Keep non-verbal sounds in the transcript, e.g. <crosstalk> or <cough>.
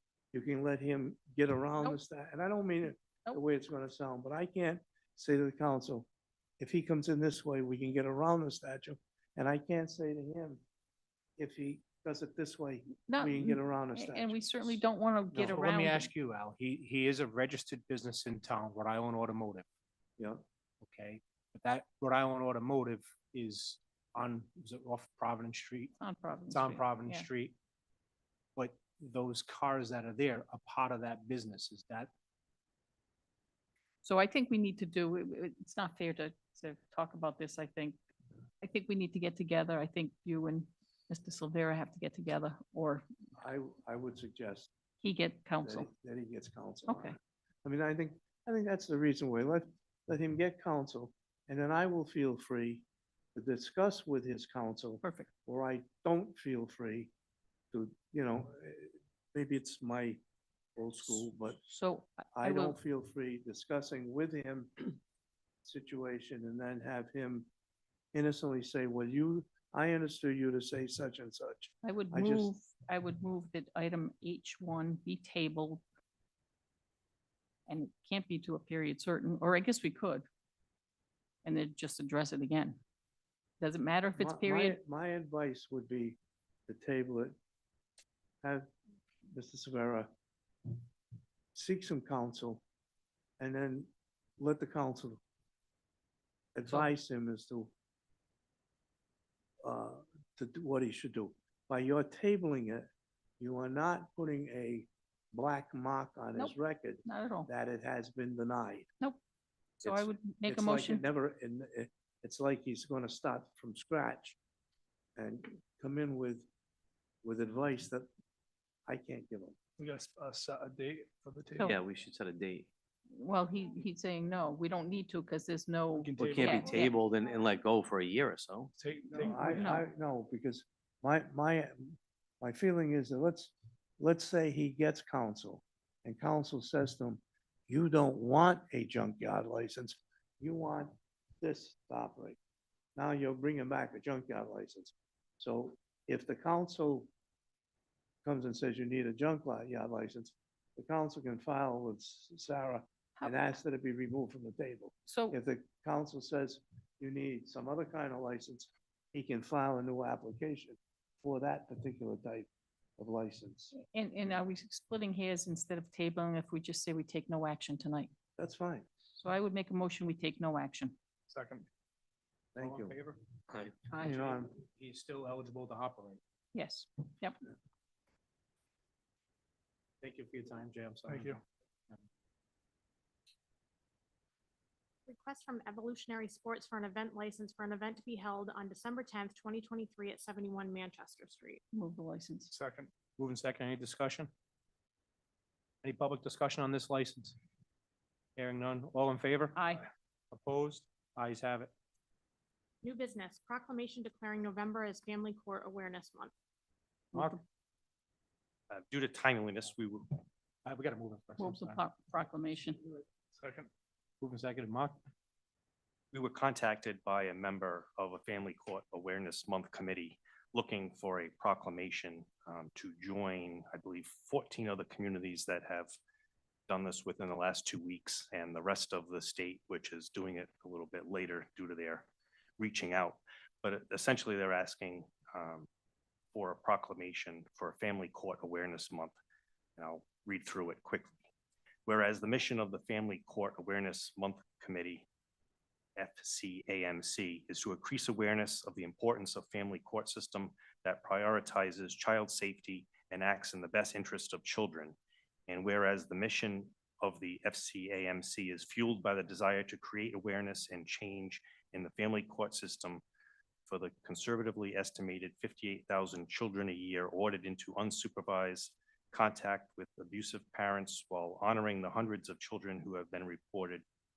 you can let him get around Nope. this, that, and I don't mean it the Nope. way it's gonna sound, but I can't say to the council, if he comes in this way, we can get around the statute, and I can't say to him, if he does it this way, No, we can get around the a- statute. and we certainly don't want to get No. around. Let me it. ask you, Al, he, he is a registered business in town, Rhode Island Automotive, Yeah, okay? But that Rhode Island Automotive is on, is it off Providence Street? On Providence It's on Street, Providence yeah. Street. But those cars that are there are part of that business. Is that, So I think we need to do, it- it- it's not fair to, to talk about this, I think. I think we need to get together. I think you and Mr. Silvera have to get together, or I, I would suggest he get that he, counsel. that he gets counsel. on Okay. it. I mean, I think, I think that's the reason why, let, let him get counsel, and then I will feel free to discuss with his counsel Perfect. or I don't feel free to, you know, eh, maybe it's my old school, but So I- I I will, don't feel free discussing with him <clears throat> situation and then have him innocently say, well, you, I understood you to say such and such. I would I just- move, I would move that item H one be tabled. And it can't be to a period certain, or I guess we could. And then just address it again. Doesn't matter if it's My- my- period, My advice would be to table it. Have Mr. Severa seek some counsel and then let the council advise him as to uh, to do what he should do. By your tabling it, you are not putting a black mark on his Nope. record not at all. that it has been denied. So I it's- would make a It's like it motion. Never, and it, it's like he's gonna start from scratch and come in with, with advice that I can't give him. We got a, set a date for the So- Oh. table. Yeah, we should set a date. Well, he, he's saying, no, we don't need to because there's no, We can Well, table It can't be Yeah, yeah. tabled and, and let go for a year or so. Take, take, No, I, No. I, no, because my, my, my feeling is that let's, let's say he gets counsel and counsel says to him, you don't want a junkyard license, you want this to operate. Now you're bringing back a junkyard license. So if the council comes and says you need a junkyard license, the council can file with Sarah How- and ask that it be removed from the table. so, If the council says you need some other kind of license, he can file a new application for that particular type of license. and, and are we splitting hairs instead of tabling if we just say we take no action tonight? That's fine. So I would make a motion, we take no action. second. All Thank in you. favor? You know, I'm, he's still eligible to operate? Yes, Thank you for your time, Jay. I'm sorry. Thank you. Request from Evolutionary Sports for an event license for an event to be held on December tenth, twenty twenty-three at seventy-one Manchester Street. move the license. Second. Moving second, any discussion? Any public discussion on this license? Hearing none. All in favor? Aye, Opposed? Ayes have it. New business proclamation declaring November as Family Court Awareness Month. Mark? Mm-hmm. Uh, Due to timeliness, we will, uh, we gotta move it first. I'm move the sorry. pro- proclamation. Second. Moving second, Mark? we were contacted by a member of a Family Court Awareness Month Committee looking for a proclamation um, to join, I believe, 14 other communities that have done this within the last two weeks and the rest of the state, which is doing it a little bit later due to their reaching out. But essentially, they're asking um, for a proclamation for Family Court Awareness Month. And I'll read through it quickly. Whereas the mission of the Family Court Awareness Month Committee FCAMC is to increase awareness of the importance of family court system that prioritizes child safety and acts in the best interest of children. And whereas the mission of the FCAMC is fueled by the desire to create awareness and change in the family court system for the conservatively estimated 58,000 children a year ordered into unsupervised contact with abusive parents while honoring the hundreds of children who have been reported